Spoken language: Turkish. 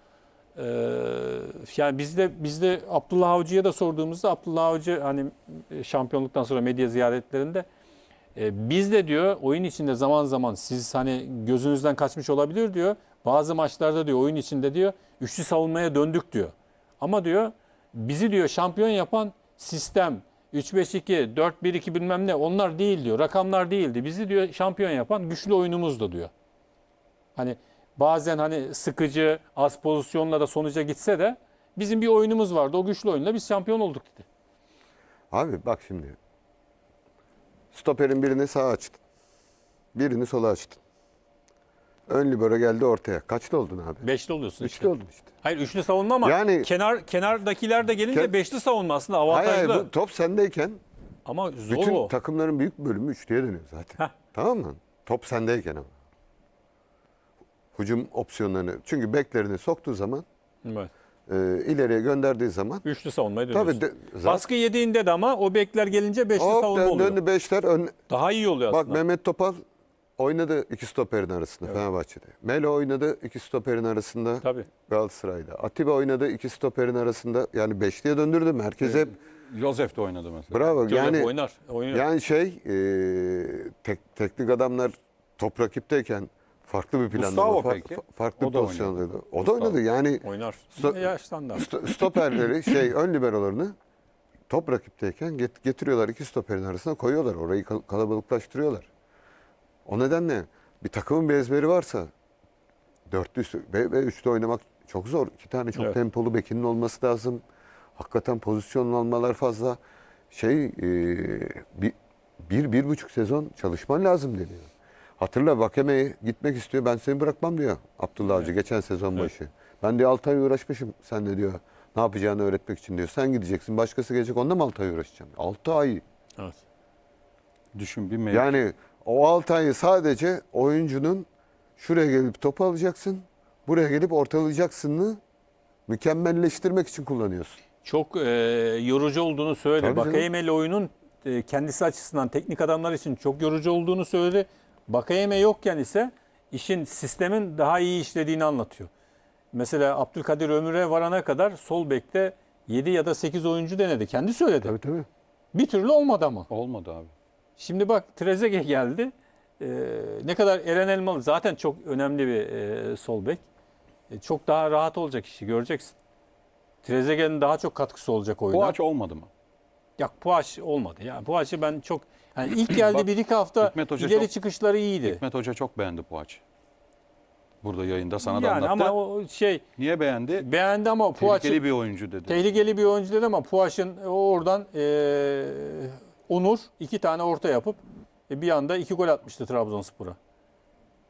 Ee, yani bizde bizde Abdullah Avcı'ya da sorduğumuzda Abdullah Avcı hani şampiyonluktan sonra medya ziyaretlerinde e, biz de diyor oyun içinde zaman zaman siz hani gözünüzden kaçmış olabilir diyor. Bazı maçlarda diyor oyun içinde diyor üçlü savunmaya döndük diyor. Ama diyor bizi diyor şampiyon yapan sistem 3-5-2, 4-1-2 bilmem ne onlar değil diyor. Rakamlar değildi. Bizi diyor şampiyon yapan güçlü oyunumuzdu diyor. Hani bazen hani sıkıcı, az pozisyonla da sonuca gitse de bizim bir oyunumuz vardı. O güçlü oyunla biz şampiyon olduk dedi. Abi bak şimdi. Stoperin birini sağa açtın. Birini sola açtın. Ön libero geldi ortaya. Kaçlı oldun abi? Beşli oluyorsun Üçlü işte. oldun işte. Hayır üçlü savunma ama Yani- kenar kenardakiler de gelince Ke- beşli savunma aslında Hayır, avantajlı. hayır bu top sendeyken ama zor bütün o. takımların büyük bölümü üçlüye dönüyor zaten. Heh. Tamam mı? Top sendeyken ama. Hücum opsiyonlarını. Çünkü beklerini soktuğu zaman Evet. e, ileriye gönderdiği zaman Üçlü savunmaya dönüyorsun. tabii de, zaten Baskı yediğinde de ama o bekler gelince beşli hop, savunma oluyor. döndü beşler. Ön, Daha iyi oluyor bak aslında. Mehmet Topal oynadı iki stoperin arasında Fenerbahçe'de. Melo oynadı iki stoperin arasında Tabii. Galatasaray'da. Atiba oynadı iki stoperin arasında. Yani beşliye döndürdü. Merkez hep Josef de oynadı mesela. bravo. Joseph Yani oynar. oynar. Yani şey e, tek, teknik adamlar top rakipteyken farklı bir planlama, Gustavo fa- peki? fa- farklı O da pozisyonlarda. O da oynadı. Yani oynar. Sto- stoperleri şey ön liberolarını top rakipteyken get- getiriyorlar iki stoperin arasına koyuyorlar. Orayı kal- kalabalıklaştırıyorlar. O nedenle bir takımın bir ezberi varsa dörtlü ve, ve üçlü oynamak çok zor. İki tane çok Evet. tempolu bekinin olması lazım. Hakikaten pozisyonlu almalar fazla. Şey e, bir, bir, bir buçuk sezon çalışman lazım deniyor. Hatırla Vakeme'ye gitmek istiyor. Ben seni bırakmam diyor Abdullah Avcı geçen sezon başı. Ben diyor 6 ay uğraşmışım sen de diyor. Ne yapacağını öğretmek için diyor. Sen gideceksin başkası gelecek onunla mı 6 ay uğraşacaksın? 6 ay. Evet. Düşün bir mevki. Yani O Altay'ı sadece oyuncunun şuraya gelip topu alacaksın, buraya gelip ortalayacaksını mükemmelleştirmek için kullanıyorsun. Çok e, yorucu olduğunu söyledi. Bakayemeli oyunun e, kendisi açısından teknik adamlar için çok yorucu olduğunu söyledi. Bakayeme yokken ise işin sistemin daha iyi işlediğini anlatıyor. Mesela Abdülkadir Ömür'e varana kadar sol bekte 7 ya da 8 oyuncu denedi. Kendi söyledi. Tabii tabii. Bir türlü olmadı ama. Olmadı abi. Şimdi bak Trezeguet geldi. Ee, ne kadar Eren Elmalı zaten çok önemli bir e, sol bek. E, çok daha rahat olacak işi göreceksin. Trezeguet'in daha çok katkısı olacak oyuna. Bu aç olmadı mı? Ya Puaç olmadı ya. Puaç'ı ben çok yani ilk geldi Bak, bir iki hafta Hikmet Hoca ileri çok- çıkışları iyiydi. Hikmet Hoca çok beğendi bu aç. Burada yayında sana da yani anlattı. ama o şey Niye beğendi? beğendi ama Puaç'ı Tehlikeli bir oyuncu dedi. tehlikeli bir oyuncu dedi ama Puaç'ın oradan e, Onur iki tane orta yapıp e, bir anda iki gol atmıştı Trabzonspor'a.